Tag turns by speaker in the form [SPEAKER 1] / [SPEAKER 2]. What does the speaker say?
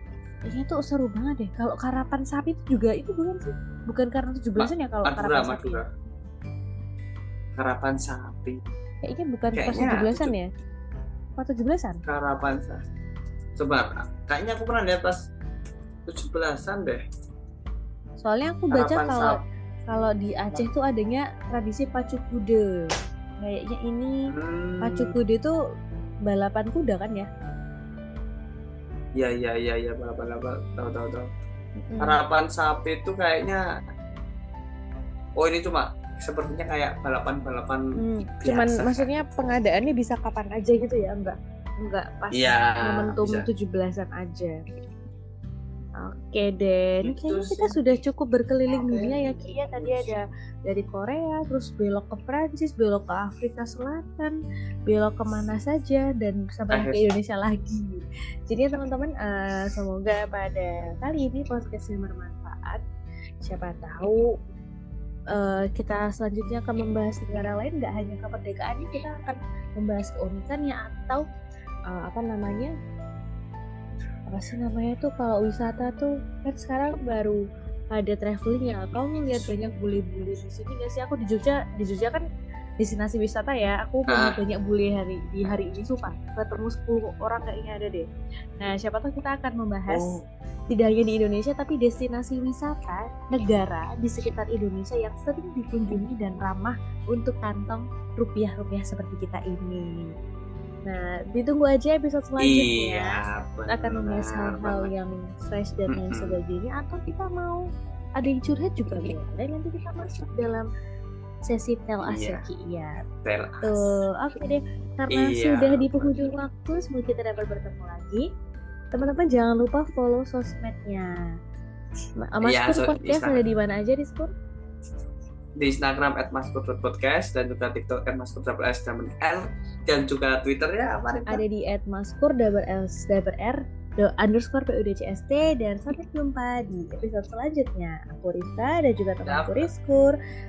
[SPEAKER 1] ini tuh seru banget deh. Kalau karapan sapi itu juga itu bukan sih? Bukan karena 17-an ya kalau karapan sapi.
[SPEAKER 2] Madura karapan sapi
[SPEAKER 1] Kayaknya bukan pas
[SPEAKER 2] Kayaknya
[SPEAKER 1] 17-an ya? Pas 17-an?
[SPEAKER 2] karapan sapi coba kayaknya aku pernah lihat pas 17-an deh
[SPEAKER 1] Soalnya aku baca
[SPEAKER 2] Karapan
[SPEAKER 1] kalau
[SPEAKER 2] sapi.
[SPEAKER 1] kalau di Aceh tuh adanya tradisi pacu kuda. Kayaknya ini
[SPEAKER 2] Hmm.
[SPEAKER 1] pacu kuda tuh balapan kuda kan ya?
[SPEAKER 2] Iya iya iya iya balapan balapan tahu tahu tahu.
[SPEAKER 1] Mm-mm.
[SPEAKER 2] Harapan sapi itu kayaknya oh ini cuma sepertinya kayak balapan balapan
[SPEAKER 1] Hmm, cuman
[SPEAKER 2] biasa.
[SPEAKER 1] maksudnya pengadaannya bisa kapan aja gitu ya, enggak enggak pas
[SPEAKER 2] Iya,
[SPEAKER 1] momentum
[SPEAKER 2] bisa.
[SPEAKER 1] 17-an aja. Oke deh, ini
[SPEAKER 2] Gitu
[SPEAKER 1] kayaknya kita
[SPEAKER 2] sih.
[SPEAKER 1] sudah cukup berkeliling dunia ya Ki ya. Tadi ada dari Korea, terus belok ke Prancis, belok ke Afrika Selatan, belok ke mana saja dan sampai ke. Indonesia lagi. Jadi ya teman-teman, eh, semoga pada kali ini podcastnya bermanfaat. Siapa tahu eh, kita selanjutnya akan membahas negara lain, nggak hanya kemerdekaannya, kita akan membahas keunikannya atau eh, apa namanya apa sih namanya tuh kalau wisata tuh kan sekarang baru ada traveling ya. Kamu lihat banyak bule-bule di sini gak sih? Aku di Jogja di Jogja kan destinasi wisata ya. Aku punya
[SPEAKER 2] Ah.
[SPEAKER 1] banyak bule hari di hari ini sumpah. Ketemu 10 orang kayaknya ada deh. Nah siapa tahu kita akan membahas
[SPEAKER 2] Oh,
[SPEAKER 1] tidak hanya di Indonesia tapi destinasi wisata negara di sekitar Indonesia yang sering dikunjungi dan ramah untuk kantong rupiah-rupiah seperti kita ini. Nah, ditunggu aja episode selanjutnya.
[SPEAKER 2] iya
[SPEAKER 1] Kita akan membahas hal-hal yang fresh dan lain
[SPEAKER 2] Mm-mm.
[SPEAKER 1] sebagainya atau kita mau ada yang curhat juga boleh nanti kita masuk dalam sesi tell us ya
[SPEAKER 2] Iya.
[SPEAKER 1] Ya
[SPEAKER 2] Tel-.
[SPEAKER 1] Oke deh, karena
[SPEAKER 2] Iya,
[SPEAKER 1] sudah di penghujung waktu, semoga kita dapat bertemu lagi. Teman-teman jangan lupa follow sosmednya. Ma- Mas
[SPEAKER 2] Iya,
[SPEAKER 1] Pur
[SPEAKER 2] so-
[SPEAKER 1] podcast ada di mana aja di Spur?
[SPEAKER 2] Di Instagram @maskur.podcast dan juga TikTok @maskur.s dan juga Twitternya apa nih?
[SPEAKER 1] Ada di @maskur double L double R do- underscore PUDCST dan sampai jumpa di episode selanjutnya. Aku Rista dan juga temanku
[SPEAKER 2] Dadah.
[SPEAKER 1] Rizkur.